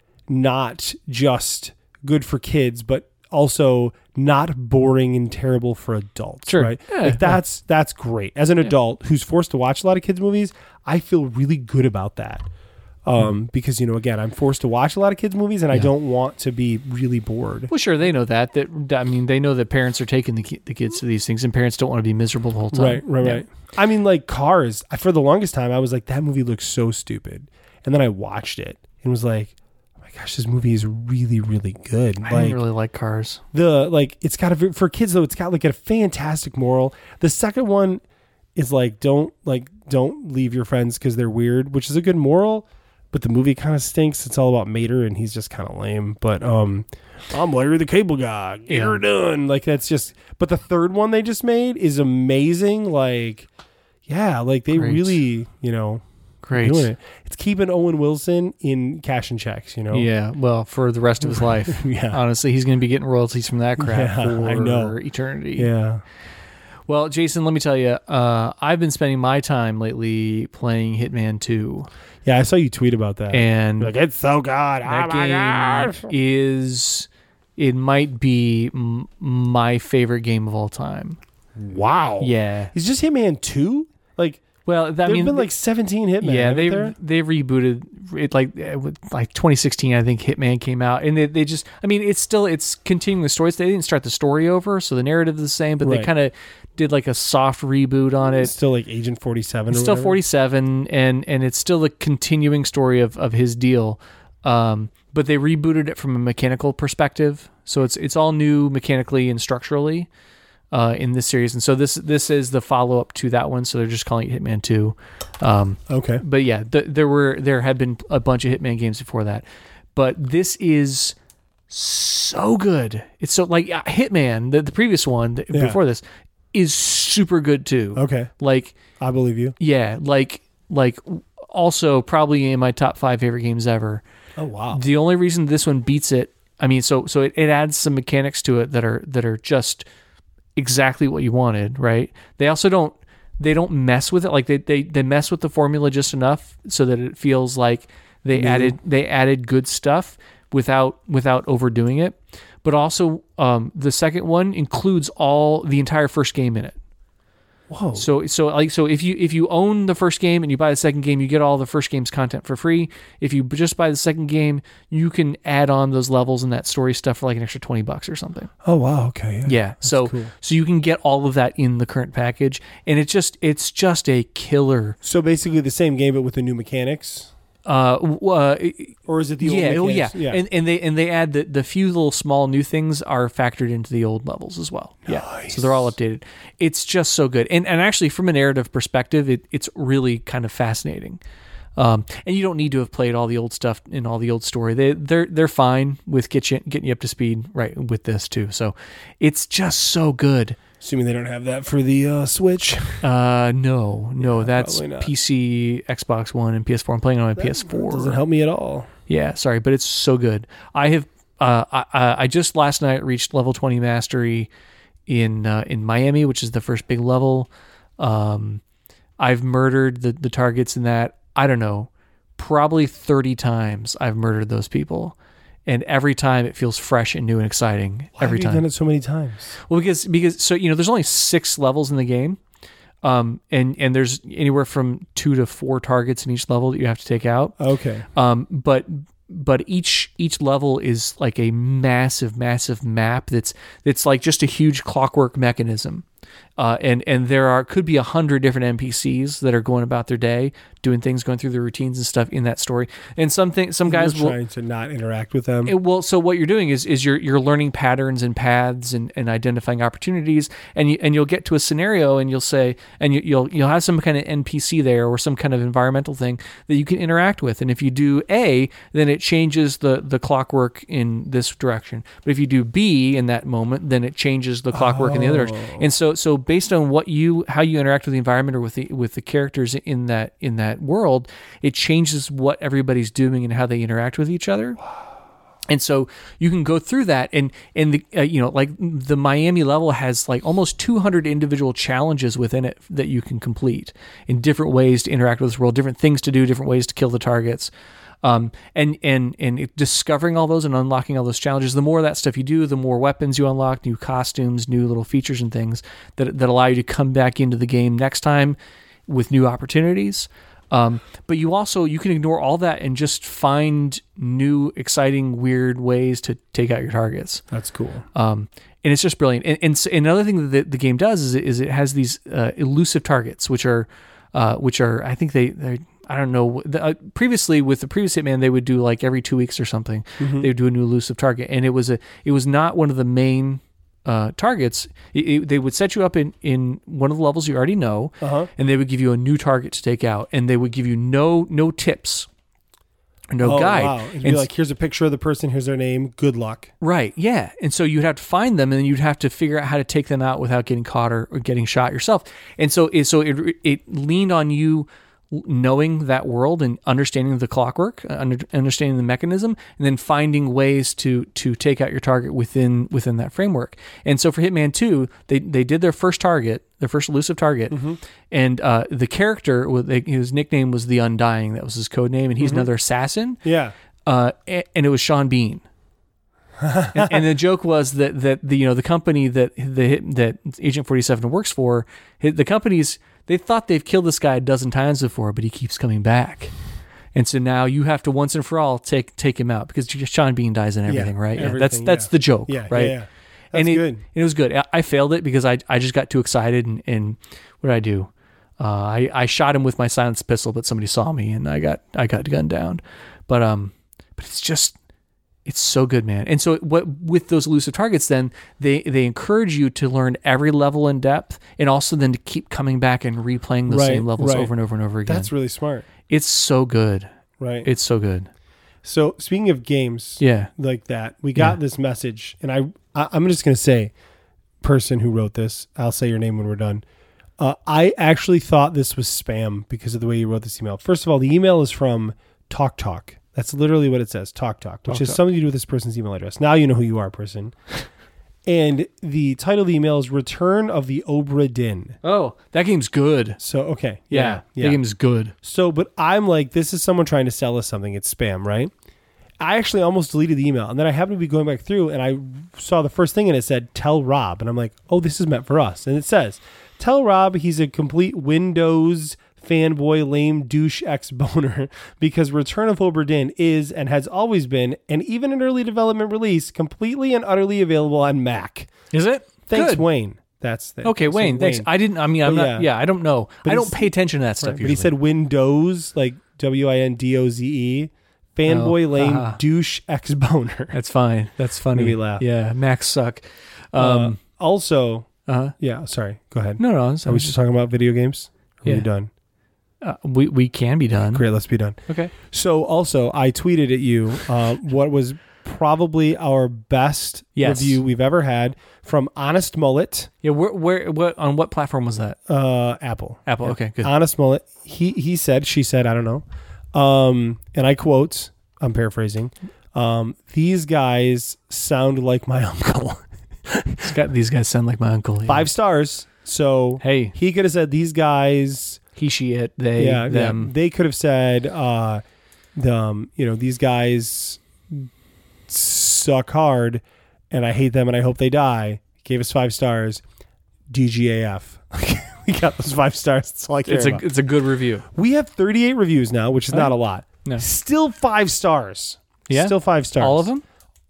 not just good for kids, but also not boring and terrible for adults. Sure. Right? Yeah, yeah. like that's that's great. As an adult who's forced to watch a lot of kids movies, I feel really good about that. Hmm. Um, because you know, again, I'm forced to watch a lot of kids movies, and I don't want to be really bored. Well, sure, they know that. That I mean, they know that parents are taking the, ki- the kids to these things, and parents don't want to be miserable the whole time. Right, right, Yeah. right. I mean, like Cars. I, for the longest time, I was like, that movie looks so stupid, and then I watched it and was like, oh my gosh, this movie is really, really good. I like didn't really like cars. the like, it's got a for kids though. It's got like a fantastic moral. The second one is like, don't like, don't leave your friends because they're weird, which is a good moral. But the movie kind of stinks. It's all about Mater, and he's just kind of lame. But um, I'm Larry the Cable Guy. Get her done. Like that's just. But the third one they just made is amazing. Like, yeah, like they Great. really, you know, Great. doing it. It's keeping Owen Wilson in cash and checks. You know. Yeah. Well, for the rest of his life. Yeah. Honestly, he's going to be getting royalties from that crap Yeah, for I know. eternity. Yeah. Well, Jason, let me tell you, uh, I've been spending my time lately playing Hitman 2. Yeah. I saw you tweet about that. And like it's so good. that oh my gosh. game is, it might be m- my favorite game of all time. Wow. Yeah. Is just Hitman two? Like Well, that, I Oh. there've mean, been like seventeen Hitman. yeah, Yeah, they there? they rebooted it like eh, with- like 2016, I think Hitman came out, and they, they just I mean it's still it's continuing the story. They didn't start the story over, so the narrative is the same, but they Right. kind of did like a soft reboot on it's it. still like Agent Forty Seven. It's still 47, and and it's still the continuing story of of his deal, um, but they rebooted it from a mechanical perspective, so it's it's all new mechanically and structurally. Uh, in this series, and so this this is the follow up to that one. So they're just calling it Hitman Two. Um, Okay. but yeah, th- there were there had been a bunch of Hitman games before that, but this is so good. It's so like uh, Hitman, the, the previous one th- Yeah. before this, is super good too. Okay. Like I believe you. yeah, like like also probably in my top five favorite games ever. Oh wow. The only reason this one beats it, I mean, so so it, it adds some mechanics to it that are that are just exactly what you wanted, right? They also don't they don't mess with it like they they, they mess with the formula just enough so that it feels like they added they added good stuff without without overdoing it. But also, um, the second one includes all the entire first game in it. Whoa. So so like so if you if you own the first game and you buy the second game, you get all the first game's content for free. If you just buy the second game, you can add on those levels and that story stuff for like an extra 20 bucks or something. Oh wow. Okay. Yeah. Yeah. so cool. so you can get all of that in the current package and it's just it's just a killer. So basically the same game but with the new mechanics, Uh, w- uh or is it the yeah, oh old yeah. mechanics? And and they and they add the the few little small new things are factored into the old levels as well. Yeah. So they're all updated. It's just so good. And and actually from a narrative perspective, it, it's really kind of fascinating. Um, and you don't need to have played all the old stuff and all the old story. They they're they're fine with get you, getting you up to speed right with this too. So it's just so good. Assuming they don't have that for the uh, Switch. Uh, no, no, that's probably not. PC, Xbox One, and PS4. I'm playing on my PS4. Doesn't help me at all. Yeah, sorry, but it's so good. I have uh, I- I, I just last night reached level twenty mastery in uh, in Miami, which is the first big level. Um, I've murdered the the targets in that. I don't know, probably thirty times I've murdered those people, and every time it feels fresh and new and exciting. Why every have time, you done it so many times. well, because because so you know, there's only six levels in the game, um, and and there's anywhere from two to four targets in each level that you have to take out Okay. um, but but each each level is like a massive massive map that's that's like just a huge clockwork mechanism uh, and and there are could be a hundred different NPCs that are going about their day, doing things, going through their routines and stuff in that story. And some things, some guys You're will trying to not interact with them. it- well, so what you're doing is is you're you're learning patterns and paths and, and identifying opportunities, and you and you'll get to a scenario and you'll say and you, you'll you'll have some kind of NPC there or some kind of environmental thing that you can interact with, and if you do A, then it changes the the clockwork in this direction, but if you do B in that moment, then it changes the clockwork in the other direction, and so so based on what you how you interact with the environment or with the with the characters in that in that world, it changes what everybody's doing and how they interact with each other. And so you can go through that, and and the uh, you know like the Miami level has like almost 200 individual challenges within it that you can complete in different ways to interact with this world, different things to do, different ways to kill the targets, um, and and and it- discovering all those and unlocking all those challenges. The more of that stuff you do, the more weapons you unlock, new costumes, new little features and things that that allow you to come back into the game next time with new opportunities. Um, but you also you can ignore all that and just find new, exciting, weird ways to take out your targets. That's cool. Um, and it's just brilliant. And, and, s another thing that the, the game does is it, is it has these uh, elusive targets, which are uh, which are I think they they I don't know the, uh, previously with the previous Hitman they would do like every two weeks or something Mm-hmm. they would do a new elusive target, and it was a it was not one of the main. Uh, targets It- it- they would set you up in, in one of the levels you already know Uh-huh. and they would give you a new target to take out and they would give you no no tips no oh, guide wow. It'd be And- like, here's a picture of the person, here's their name, good luck. Right. Yeah. And so you'd have to find them, and then you'd have to figure out how to take them out without getting caught or, or getting shot yourself. And so, it, so it it leaned on you knowing that world and understanding the clockwork, uh, under, understanding the mechanism, and then finding ways to to take out your target within within that framework. And so for Hitman Two, they they did their first target, their first elusive target, and uh, the character with- his nickname was the Undying. That was his code name, and he's another assassin Yeah. uh, a- and it was Sean Bean. and, and the joke was that that the you know the company that the that Agent Forty Seven works for, hi- the companies they thought they've killed this guy a dozen times before, but he keeps coming back. And so now you have to once and for all take take him out because Sean Bean dies in everything, right? Yeah, that's everything, that's yeah. the joke, Yeah, right? yeah, yeah. and That's it, good. and it was good. I, I failed it because I I just got too excited and, and what did I do? Uh, I I shot him with my silenced pistol, but somebody saw me and I got I got gunned down. But um, but it's just it's so good, man. And so what with those elusive targets, then they they encourage you to learn every level in depth, and also then to keep coming back and replaying the Right, same levels right. over and over and over again. That's really smart. it's so good. Right. It's so good. so speaking of games Yeah. like that, we got Yeah. this message and I, I I'm just gonna say, person who wrote this, I'll say your name when we're done. Uh, I actually thought this was spam because of the way you wrote this email. First of all, the email is from Talk Talk. That's literally what it says, Talk Talk, which is something to do with this person's email address. Now you know who you are, person. and the title of the email is Return of the Obra Dinn. Oh, that game's good. So okay, Yeah, that game's good. So, but I'm like, this is someone trying to sell us something. It's spam, right? I actually almost deleted the email, and then I happened to be going back through, and I saw the first thing, and it said "Tell Rob," and I'm like, "Oh, this is meant for us." And it says, "Tell Rob he's a complete Windows fanboy, lame douche ex boner, because Return of Oberdin is and has always been, and even an early development release, completely and utterly available on Mac." Is it? Thanks, good. Wayne. That's the, Okay, so Wayne, thanks. I didn't. I mean, I'm But not. yeah. Yeah, I don't know. I don't he's- pay attention to that stuff. Right, but he said Windows, like W I N D O Z E, fanboy Oh, lame haha. douche ex boner. that's fine. That's funny. Made me laugh. Yeah, Macs suck. Um, Um, also, uh-huh. yeah, sorry, go ahead. no, no, it's- Are we just talking about video games? Are Yeah. we done? uh, we we can be done. Great, let's be done. Okay. So, also, I tweeted at you uh, what was probably our best Yes. review we've ever had from Honest Mullet, Yeah. Where where what on what platform was that? uh, Apple. Apple. Okay. Good. Honest Mullet. He he said, she said, I don't know. Um, and I quote, I'm paraphrasing. Um, these guys sound like my uncle. It's got- these guys sound like my uncle. yeah. Five stars. So Hey. he could have said these guys. He, she, it, they, yeah, them. yeah, they could have said, uh, the, um, you know, these guys suck hard, and I hate them, and I hope they die. Gave us five stars. DGAF. we got those five stars. That's all I care It's about. a it's a good review. We have 38 reviews now, which is not a lot. No. Still five stars. Yeah? Still five stars. All of them.